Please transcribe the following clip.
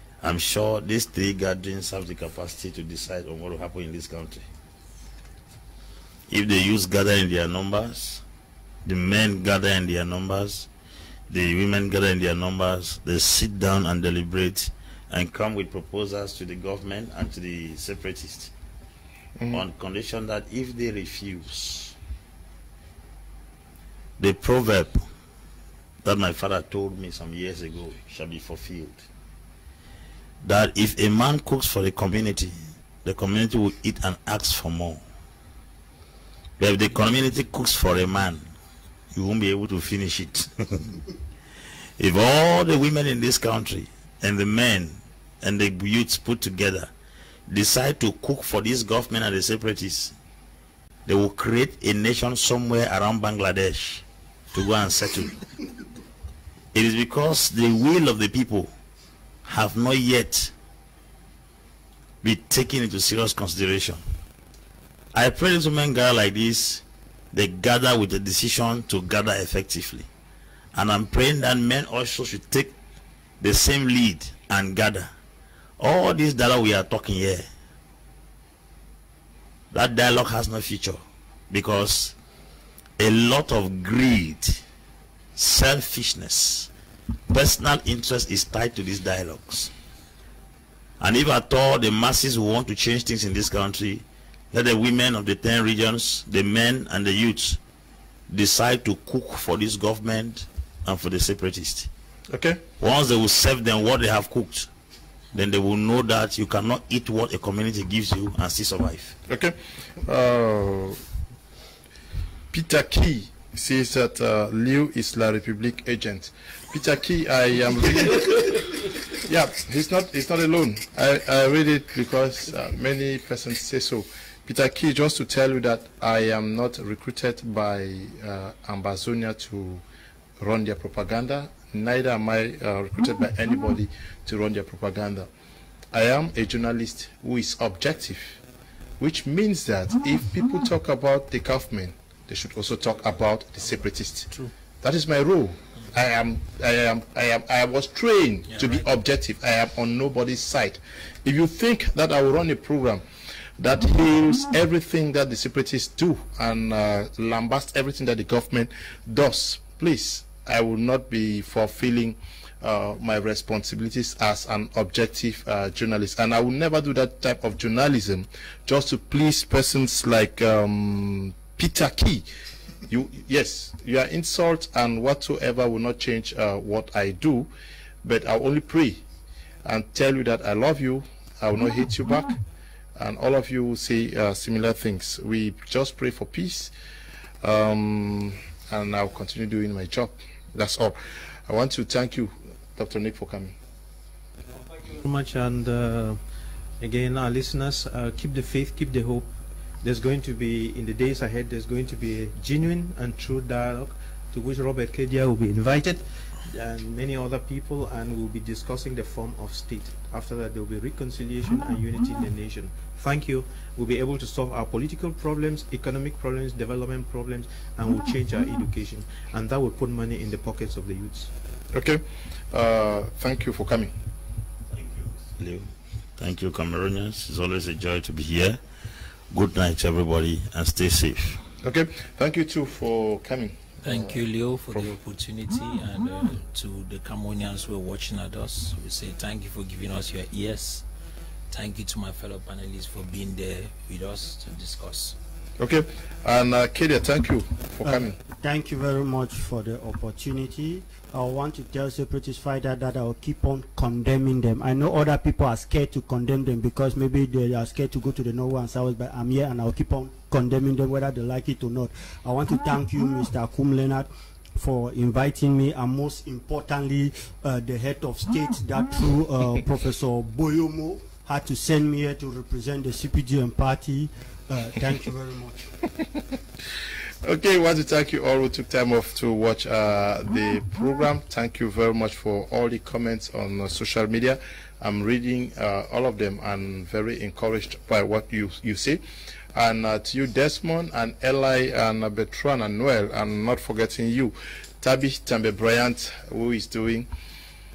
I'm sure these three gatherings have the capacity to decide on what will happen in this country. If the youths gather in their numbers, the men gather in their numbers, the women gather in their numbers, they sit down and deliberate and come with proposals to the government and to the separatists mm. on condition that if they refuse, the proverb that my father told me some years ago shall be fulfilled. That if a man cooks for the community, the community will eat and ask for more. But if the community cooks for a man, you won't be able to finish it. if all the women in this country and the men and the youths put together decide to cook for this government and the separatists, they will create a nation somewhere around Bangladesh to go and settle. it is because the will of the people have not yet been taken into serious consideration. I pray that men gather like this, they gather with a decision to gather effectively. And I'm praying that men also should take the same lead and gather all this dialogue we are talking here, that dialogue has no future because a lot of greed, selfishness, personal interest is tied to these dialogues. And if at all the masses who want to change things in this country, let the women of the 10 regions, the men and the youths decide to cook for this government and for the separatists. Okay. Once they will serve them what they have cooked, then they will know that you cannot eat what a community gives you and still survive. Okay. Uh, Peter Key says that uh, Leo is La République agent. Peter Key, I am yeah, he's not. He's not alone. I, I read it because uh, many persons say so. Peter Key, just to tell you that I am not recruited by uh, Ambazonia to run their propaganda. Neither am I uh, recruited by anybody to run their propaganda. I am a journalist who is objective, which means that if people talk about the government, they should also talk about the separatists. True. That is my role. I am, I am, I am, I was trained Yeah, to be objective. I am on nobody's side. If you think that I will run a program that heals everything that the separatists do and uh, lambast everything that the government does, please, I will not be fulfilling uh, my responsibilities as an objective uh, journalist. And I will never do that type of journalism just to please persons like um, Peter Key. You, yes, your insult and whatsoever will not change uh, what I do, but I'll only pray and tell you that I love you. I will not hate you back. And all of you will say uh, similar things. We just pray for peace. Um, and I'll continue doing my job. That's all. I want to thank you, Dr. Nick, for coming. Thank you very much and uh, again our listeners uh, keep the faith keep the hope there's going to be in the days ahead there's going to be a genuine and true dialogue to which robert kedia will be invited and many other people and we'll be discussing the form of state after that there will be reconciliation and unity in the nation thank you we'll be able to solve our political problems economic problems development problems and we'll change our education and that will put money in the pockets of the youths Okay? Uh, thank you for coming. thank Leo. Thank you, Cameroonians. It's always a joy to be here. Good night, everybody, and stay safe. Okay? Thank you, too, for coming. Thank you, Leo, for the opportunity, and uh, to the Cameroonians who are watching at us, we say thank you for giving us your ears. Thank you to my fellow panelists for being there with us to discuss. Okay? And uh, Kedia, thank you for Uh, coming. Thank you very much for the opportunity. I want to tell separatist fighters that I will keep on condemning them. I know other people are scared to condemn them because maybe they are scared to go to the North and South, but I'm here and I'll keep on condemning them whether they like it or not. I want to thank you, Mr. Akum Leonard, for inviting me, and most importantly, uh, the head of state that through uh, Professor Boyomo had to send me here to represent the CPDM party. Uh, thank you very much. Okay, I want to thank you all who took time off to watch uh, the program. Thank you very much for all the comments on uh, social media. I'm reading uh, all of them and very encouraged by what you you say. And uh, to you, Desmond and Eli and uh, Bertrand and Noel, and not forgetting you, Tabi Tambe Bryant, who is doing